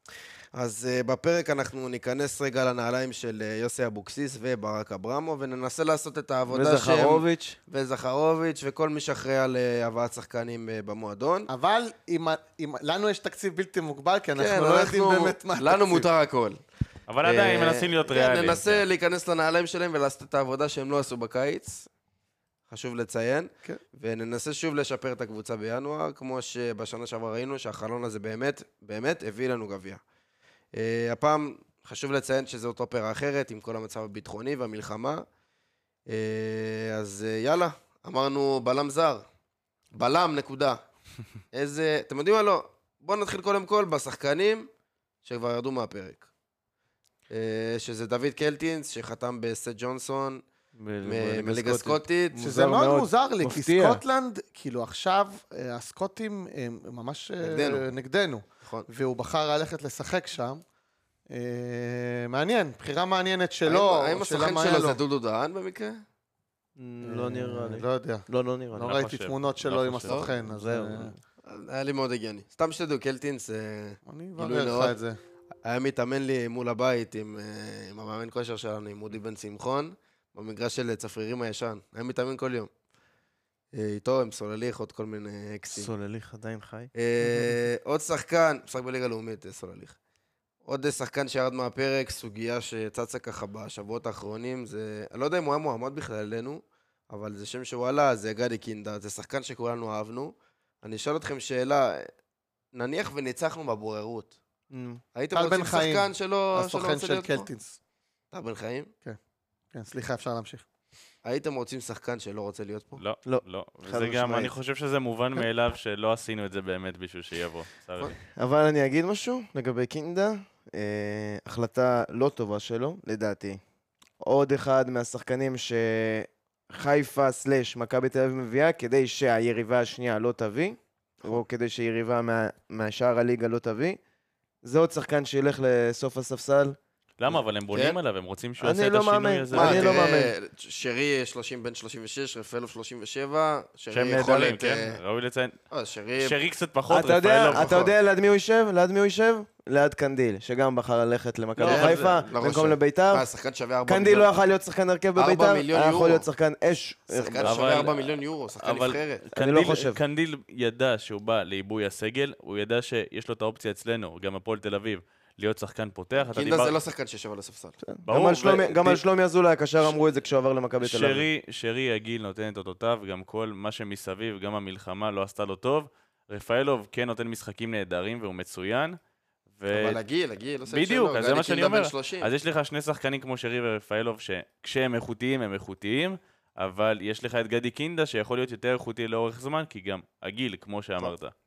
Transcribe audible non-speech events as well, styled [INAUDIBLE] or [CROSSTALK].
אז בפרק אנחנו ניכנס רגע לנעליים של יוסי אבוקסיס וברק אברמו, וננסה לעשות את העבודה שהם... וזכרוביץ'. וזכרוביץ', וכל מי שאחראי על הבאת שחקנים במועדון. אבל אם, אם לנו יש תקציב בלתי מוגבל, כי אנחנו כן, לא אנחנו, יודעים באמת מה התקציב. לנו מותר הכל. אבל עדיין מנסים להיות כן, ריאליים. ננסה להיכנס לנעליים שלהם ולעשות את העבודה שהם לא עשו בקיץ. חשוב לציין. כן. וננסה שוב לשפר את הקבוצה בינואר, כמו שבשנה שעברה ראינו שהחלון הזה באמת, באמת הביא לנו גביע. Uh, הפעם חשוב לציין שזו אופרה אחרת, עם כל המצב הביטחוני והמלחמה. Uh, אז uh, יאללה, אמרנו בלם זר. בלם, נקודה. [LAUGHS] איזה... אתם יודעים מה? לא. בואו נתחיל קודם כל בשחקנים שכבר ירדו מהפרק. אה, שזה דוד קלטינס, שחתם בסט ג'ונסון. מליגה סקוטית. שזה מאוד מוזר לי, כי סקוטלנד, כאילו עכשיו, אה, הסקוטים הם ממש אה, נגדנו. נכון. והוא בחר ללכת לשחק שם. מעניין, בחירה מעניינת שלו. האם השחקן שלו זה דודו דהן במקרה? לא נראה לי. לא יודע. לא, לא נראה לי. לא ראיתי תמונות שלו לא עם הסוכן, אז... היה לי מאוד הגיוני. סתם שתדעו, קלטינס, אני אברר לך את זה. היה מתאמן לי מול הבית עם, אה, עם המאמן כושר שלנו, עם אודי בן שמחון, במגרש של צפרירים הישן. היה מתאמן כל יום. אה, איתו, עם סולליך, עוד כל מיני אקסים. סולליך עדיין חי? אה, עוד שחקן, משחק בליגה לאומית, סולליך. עוד שחקן שירד מהפרק, סוגיה שצצה ככה בשבועות האחרונים, זה... אני לא יודע אם הוא היה מועמד בכלל אלינו, אבל זה שם שהוא עלה, זה גדי קינדה, זה שחקן שכולנו אהבנו. אני אשאל אתכם שאלה, נניח וניצחנו בבוררות, הייתם רוצים שחקן שלא רוצה להיות פה? הסוכן של קלטינס. טל בן חיים? כן. כן, סליחה, אפשר להמשיך. הייתם רוצים שחקן שלא רוצה להיות פה? לא, לא. לא. וזה גם, אני חושב שזה מובן מאליו שלא עשינו את זה באמת בשביל שיבוא. אבל אני אגיד משהו לגבי קינדה. אה, החלטה לא טובה שלו, לדעתי. עוד אחד מהשחקנים שחיפה סלאש מכבי תל אביב מביאה כדי שהיריבה השנייה לא תביא, או כדי שיריבה מהשאר הליגה לא תביא. זה עוד שחקן שילך לסוף הספסל. למה? אבל הם בונים כן? עליו, הם רוצים שהוא יעשה את לא השינוי הזה. אני לא מאמין. שרי 30 בן 36, רפאלוב 37, שרי נהדרים, כן, אה, ראוי לציין. אה, שרי קצת פחות, רפאלוב פחות. אתה יודע ליד מי הוא יושב? ליד מי הוא יושב? ליד קנדיל, שגם בחר ללכת למכבי לא, חיפה, לא במקום לביתר. מה, שחקן שווה 4 מיליון? קנדיל לא יכול להיות שחקן הרכב בביתר, היה יכול להיות שחקן אש. שחקן שווה 4 מיליון יורו, שחקן נבחרת. אני לא חושב. קנדיל ידע שהוא בא לעיבוי הסגל, הוא ידע שיש לו את האופציה אצלנו, גם הפועל תל אביב. להיות שחקן פותח. קינדה דיבר... זה לא שחקן שיושב על הספסל. כן. ברור. גם על שלומי אזולאי, הקשר אמרו את זה כשהוא עבר למכבי תל אביב. שרי הגיל נותן את אותותיו, גם כל מה שמסביב, גם המלחמה לא עשתה לו טוב. רפאלוב כן נותן משחקים נהדרים והוא מצוין. ו... אבל הגיל, הגיל, לא בדיוק, אז זה מה שאני אומר. אז יש לך שני שחקנים כמו שרי ורפאלוב, שכשהם איכותיים, הם איכותיים, אבל יש לך את גדי קינדה, שיכול להיות יותר איכותי לאורך זמן, כי גם הגיל, כמו שאמרת.